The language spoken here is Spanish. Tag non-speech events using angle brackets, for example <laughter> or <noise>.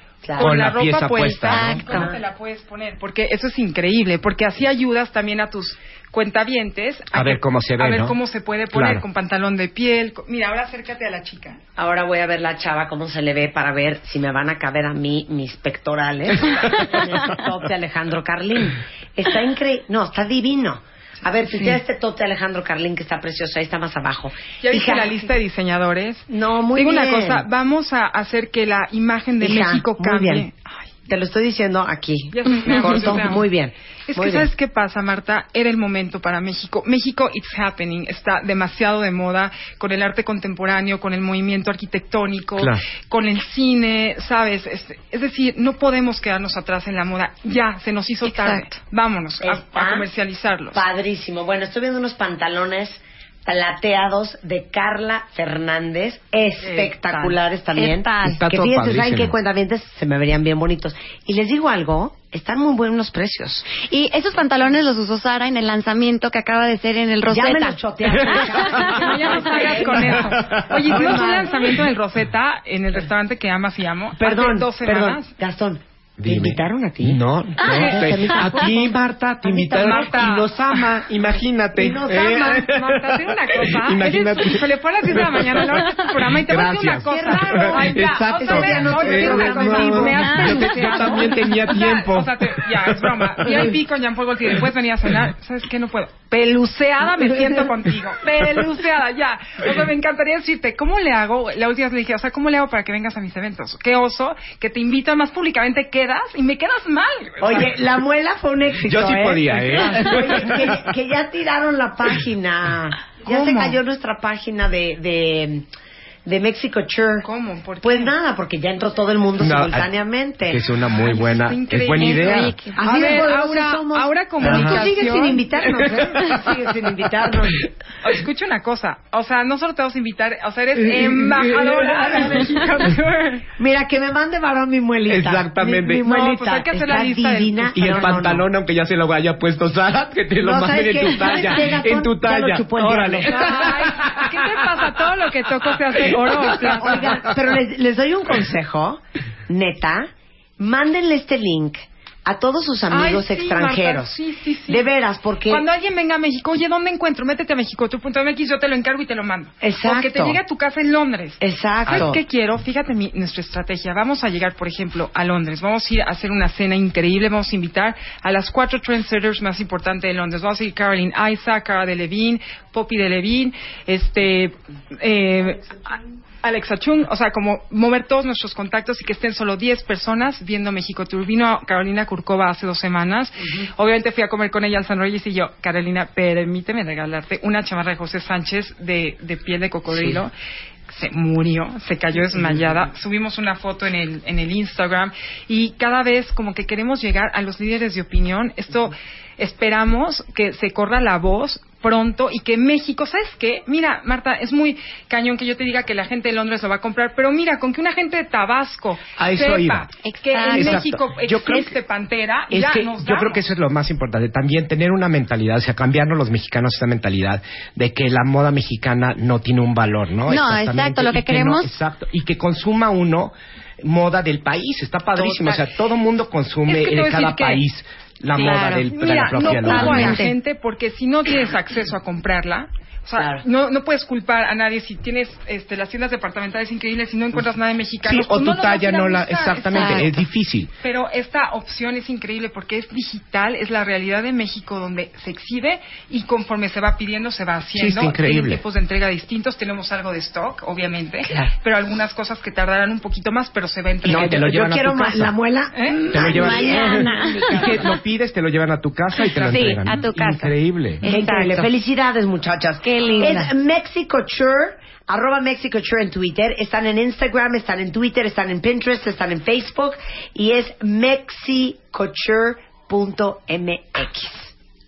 Claro. con Con la, la ropa pieza puesta. puesta, ¿no? ¿Cómo te la puedes poner? Porque eso es increíble, porque así ayudas también a tus cuentavientes A que- ver cómo se ve, a ver ¿no? cómo se puede poner Claro. con pantalón de piel. con- Mira, ahora acércate a la chica. Ahora voy a ver la chava cómo se le ve para ver si me van a caber a mí mis <laughs> pectorales en este top de Alejandro Carlín. Está increíble. No, está divino. A ver, si este top de Alejandro Carlín que está precioso. Ahí está más abajo. Ya viste Hija, la lista de diseñadores. No, muy Digo bien. una cosa, vamos a hacer que la imagen de Hija, México muy cambie. bien. Ay, Te lo estoy diciendo aquí. <laughs> Ya sé, mi amor, Corto, yo te amo. muy bien. Es muy que bien. sabes qué pasa, Marta, era el momento para México. México, it's happening, está demasiado de moda con el arte contemporáneo, con el movimiento arquitectónico, Claro. con el cine, sabes. Es, es decir, no podemos quedarnos atrás en la moda. Ya, se nos hizo tarde. Exacto. Vámonos a- a, <laughs> Está comercializarlos. Padrísimo. Bueno, estoy viendo unos pantalones plateados de Carla Fernández, espectaculares también. ¿Qué tal? Está que todo fíjense, ¿saben padrísimo. qué cuentavientes? Se me verían bien bonitos. Y les digo algo, están muy buenos precios. Y esos pantalones los usó Sara en el lanzamiento que acaba de ser en el Ya me Rosetta. los chotearon. ¿eh? <laughs> No, ya no salgas con eso. Oye, hicimos un lanzamiento del Rosetta en el restaurante que amas y amo. hace Perdón, dos perdón, semanas. Gastón. ¿Te Dime. invitaron a ti? No, no, Ah, te- a ti, Marta, te invitaron Marta. y nos ama, imagínate. Y nos ¿Eh? Marta, Marta, te digo una cosa. <laughs> Imagínate. Eres- híjole, fue a las 10 de la mañana, <laughs> la hora de este programa, y te voy a decir una Gracias. cosa. Qué raro. Ay, ya, Exacto. otra vez, no te Eh, digo una cosa, no, me has yo te- peluceado. yo también tenía O sea, tiempo. O sea, te- ya, es <laughs> broma. VIP con Jean-Paul Gaultier, después venía a cenar. ¿Sabes qué? No puedo. Peluceada me siento contigo. Peluceada, ya. O sea, me encantaría decirte, ¿cómo le hago? La última vez le dije, o sea, ¿cómo le hago para que vengas a mis eventos? Qué oso, que te invito, más públicamente quedas y me quedas mal. O sea, Oye, la muela fue un éxito. Yo sí ¿eh? podía, ¿eh? Oye, que, que ya tiraron la página. Ya se ¿Cómo? cayó nuestra página de, de, de Mexico Church. ¿Cómo? ¿Por qué? Pues nada, porque ya entró todo el mundo No, simultáneamente. Es una muy buena, increíble. es buena idea. Ricky. A Así de ver, poderosos ahora, somos. ahora Pero tú comunicación. sigues sin <laughs> invitarnos, ¿eh? Tú sigues sin invitarnos. Escucha una cosa, o sea, no solo te vamos a invitar, o sea, eres Eh, <laughs> embajadora de Mexico. Mira, que me mande varón mi muelita. Exactamente. Mi, mi No, muelita. pues hay que hacer la Está lista del- divina. Y el No, no, no. pantalón, aunque ya se lo haya puesto Sara, <laughs> que te lo No, manden ¿sabes en qué? tu ¿Sabes talla. qué, Gastón? En tu Ya lo talla. chupó el Órale. diablo. Ay, ¿qué te pasa? Todo lo que toco se hace oro o plata. Oigan, pero les, les doy un consejo, neta, mándenle este link a todos sus amigos Ay, sí, extranjeros. Marta, sí, sí, sí. De veras, porque Cuando alguien venga a México, oye, ¿dónde encuentro? Métete a México, tu punto MX, yo te lo encargo y te lo mando. Exacto. Porque te llegue a tu casa en Londres. ¿Sabes exacto. qué quiero? Fíjate mi- nuestra estrategia. Vamos a llegar, por ejemplo, a Londres. Vamos a ir a hacer una cena increíble. Vamos a invitar a las cuatro trendsetters más importantes de Londres. Vamos a ir Caroline Isa, Cara Delevingne, Poppy Delevingne, este, eh, a- Alexa Chung. O sea, como mover todos nuestros contactos y que estén solo 10 personas viendo México Tour. Vino Carolina Kurkova hace dos semanas. Obviamente fui a comer con ella al San Reyes y yo, Carolina, permíteme regalarte una chamarra de José Sánchez de, de piel de cocodrilo. Se murió, se cayó desmayada. Subimos una foto en el, en el Instagram y cada vez como que queremos llegar a los líderes de opinión. Esto esperamos que se corra la voz pronto y que México, ¿sabes qué? Mira, Marta, es muy cañón que yo te diga que la gente de Londres lo va a comprar, pero mira, con que una gente de Tabasco A eso sepa iba. que en Exacto. México Yo creo existe que- Pantera, Es ya que nos yo creo damos. que eso es lo más importante. También tener una mentalidad, o sea, cambiarnos los mexicanos esta mentalidad de que la moda mexicana no tiene un valor, ¿no? No, Exactamente. exacto, lo Y que no- queremos- exacto. Y que consuma uno moda del país. Está padrísimo. Total. O sea, todo mundo consume Es que te en voy a cada decir que- país la Claro. moda del, de la Mira, no propia culpo a la totalmente. gente porque si no tienes acceso a comprarla, o sea, Claro. no, no puedes culpar a nadie si tienes este, las tiendas departamentales increíbles y no encuentras nada mexicano. <laughs> Sí, o pues tu lo vas a talla ir a no la... buscar, Exactamente, exacto. es difícil. Pero esta opción es increíble porque es digital, es la realidad de México donde se exhibe y conforme se va pidiendo se va haciendo. está increíble. Tienen tipos de entrega distintos, tenemos algo de stock, obviamente, Claro. pero algunas cosas que tardarán un poquito más, pero se va No, entregando. te lo yo llevan a quiero tu ma- casa. la muela. ¿Eh? Te lo llevan Mañana. <laughs> Y que lo pides, te lo llevan a tu casa y te lo Sí, entregan. a tu casa. Increíble. Qué Exacto. increíble. Felicidades, muchachas. Qué linda. Es MexicoChure, arroba MexicoChure en Twitter. Están en Instagram, están en Twitter, están en Pinterest, están en Facebook. Y es MexicoChure.mx.